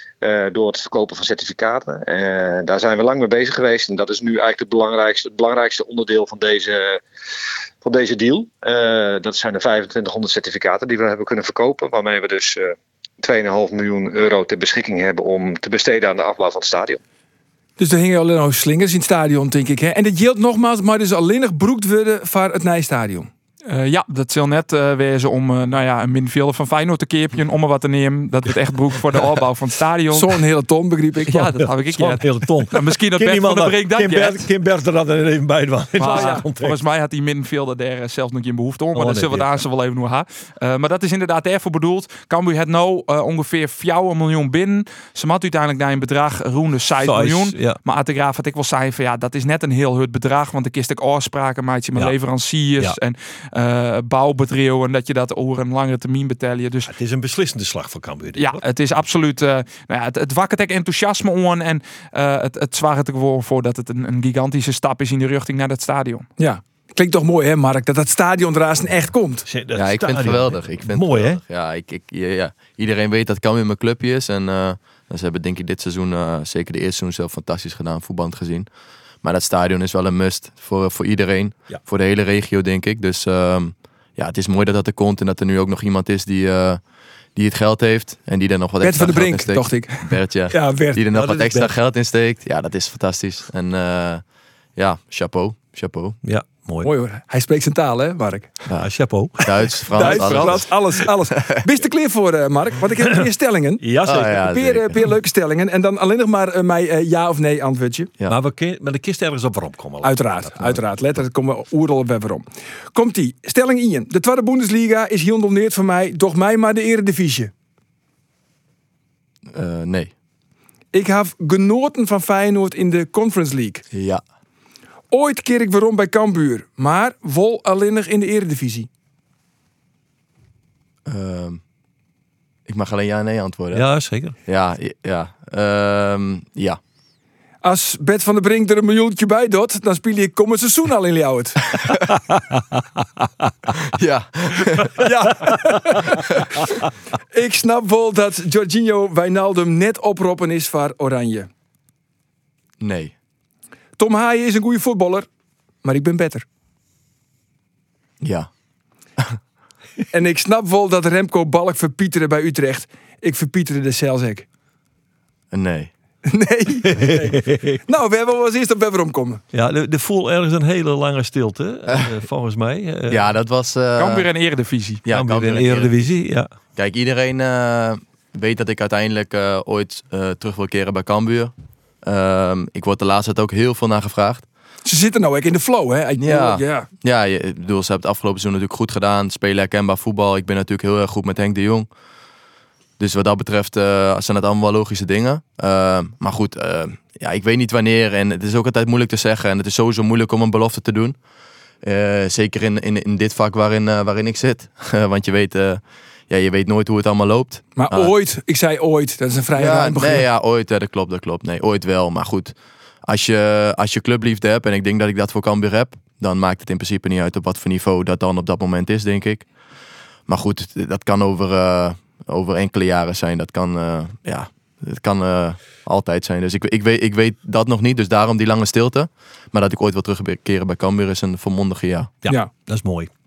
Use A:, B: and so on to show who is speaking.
A: Eh, door het verkopen van certificaten. Eh, daar zijn we lang mee bezig geweest. En dat is nu eigenlijk het belangrijkste, het belangrijkste onderdeel van deze, van deze deal. Eh, dat zijn de 2500 certificaten die we hebben kunnen verkopen. Waarmee we dus eh 2,5 miljoen euro ter beschikking hebben om te besteden aan de afbouw van het stadion.
B: Dus er hingen alleen nog slingers in het stadion, denk ik. Hè? En dat geldt nogmaals, maar dus alleen nog broekt worden voor het Nijstadion.
C: Eh, ja, dat zal net eh wezen om eh, nou ja, een middenvelder van Feyenoord te keerpje om er wat te nemen. Dat wordt echt broek voor de opbouw van het stadion.
B: Zo'n hele ton, begreep ik.
C: Ja, dat heb ik
D: Zo'n
C: niet.
D: hele ton.
C: Nou, misschien dat
D: Kim
C: Bert van
D: dat-
C: Brink dat
D: Kim. Bert- Kim Bert er dan even bij.
C: Maar
D: Ja,
C: volgens mij had die middenvelder daar zelfs nog geen behoefte om. Maar
D: Oh,
C: dat
D: nee,
C: zullen we daar zo wel even nog hebben. Eh, maar dat is inderdaad ervoor bedoeld. Cambuur het nou eh, ongeveer 4 miljoen binnen. Ze had uiteindelijk naar een bedrag rond de 6
D: Size,
C: miljoen.
D: Ja.
C: Maar Ategraaf had ik wel zei van ja, dat is net een heel hut bedrag. Want ik kist ik afspraken maatje met
D: Ja.
C: leveranciers
D: Ja.
C: en eh bouwbedrijven. En dat je dat over een langere termijn betalen. Dus
D: Het is een beslissende slag voor Cambuur.
C: ja,
D: hoor.
C: het is absoluut. eh, nou ja, het, het wakkert enthousiasme aan. En eh, het, het zwaart er gewoon voor dat het een, een gigantische stap is in de richting naar dat stadion.
B: Ja. Klinkt toch mooi, hè, Mark? Dat dat stadion eraan echt komt.
E: Ja, ik vind het geweldig. Ik vind het
D: Mooi, hè?
E: Ja, ik, ik, ja, ja. Iedereen weet dat Cambuur mijn clubje is. En eh, ze hebben denk ik dit seizoen, eh, zeker de eerste seizoen zelf fantastisch gedaan, voetband gezien. Maar dat stadion is wel een must voor, voor iedereen.
D: Ja.
E: Voor de hele regio, denk ik. Dus ehm, ja, het is mooi dat dat er komt. En dat er nu ook nog iemand is die, eh, die het geld heeft. En die er nog wat
B: Bert van
E: extra
B: der
E: geld
B: Brink,
E: in steekt.
B: dacht ik.
E: Bert, ja.
B: Ja, Bert.
E: Die er nog
D: dat
E: wat extra
D: Bert.
E: geld in steekt. Ja, dat is fantastisch. En eh, ja, chapeau. Chapeau.
D: Ja, mooi.
B: Mooi hoor. Hij spreekt zijn taal, hè, Mark?
D: Ja, chapeau.
E: Duits, Frans,
B: Duits,
E: alles.
B: Frans, alles, alles. Bist er klaar voor, eh, Mark? Want ik heb weer stellingen.
D: Ja, zeker.
E: Ah, ja, zeker.
B: eh, peer leuke stellingen. En dan alleen nog maar eh, mij eh, ja of nee antwoordje.
E: Ja.
D: Maar we kun- met de kist ergens op waarom komen.
B: Uiteraard, uiteraard. Letter, het komen oerol op waarom. Komt ie. Stelling 1. De tweede Bundesliga is heel doneerd voor mij. Doch mij maar de eredivisie.
E: Eh, nee.
B: Ik heb genoten van Feyenoord in de Conference League.
E: Ja.
B: Ooit keer ik waarom bij Cambuur. Maar vol alleen nog in de eredivisie.
E: Ehm, ik mag alleen ja en nee antwoorden.
D: Ja, zeker.
E: Ja, ja. Ja. Ehm, ja.
B: Als Bert van der Brink er een miljoentje bij doet, dan speel ik komend seizoen al in Ljouwert.
E: ja.
B: ja. ik snap wel dat Jorginho Wijnaldum net oproepen is voor Oranje.
E: Nee.
B: Tom Haaien is een goede voetballer, maar ik ben beter.
E: Ja.
B: En ik snap wel dat Remco Balk verpieteren bij Utrecht. Ik verpieterde de Celzek.
E: Nee.
B: Nee. nee. Nou, we hebben wel eens eerst op Weberom komen.
D: Ja, er er voelt ergens een hele lange stilte, eh, volgens mij. Eh,
E: Ja, dat was... eh
C: Cambuur en Eredivisie.
E: ja,
D: in
E: en
D: de Eredivisie, ja.
E: Kijk, iedereen eh, weet dat ik uiteindelijk eh, ooit eh, terug wil keren bij Cambuur. Ehm, ik word de laatste tijd ook heel veel naar gevraagd.
B: Ze zitten nou ook in de flow, hè? Ik
E: Ja.
B: bedoel, ja.
E: Ja, je, ik bedoel, ze hebben het afgelopen seizoen natuurlijk goed gedaan. Spelen herkenbaar voetbal. Ik ben natuurlijk heel erg goed met Henk de Jong. Dus wat dat betreft eh, zijn het allemaal wel logische dingen. Eh, maar goed, eh, ja, ik weet niet wanneer. En het is ook altijd moeilijk te zeggen. En het is sowieso moeilijk om een belofte te doen. Eh, zeker in, in, in dit vak waarin, eh, waarin ik zit. Want je weet, ja, je weet nooit hoe het allemaal loopt.
B: Maar
E: Ah.
B: ooit, ik zei ooit, dat is een vrij
E: Ja,
B: ruim begrip.
E: nee, ja, ooit. Ja, dat klopt, dat klopt. Nee, ooit wel. Maar goed, als je, als je clubliefde hebt, en ik denk dat ik dat voor Cambuur heb, dan maakt het in principe niet uit op wat voor niveau dat dan op dat moment is, denk ik. Maar goed, dat kan over, eh, over enkele jaren zijn. Dat kan, eh, ja, het kan eh, altijd zijn. Dus ik, ik, weet, ik weet dat nog niet, dus daarom die lange stilte. Maar dat ik ooit wil terugkeren bij Cambuur is een volmondige ja.
D: Ja.
B: Ja.
D: Dat is mooi.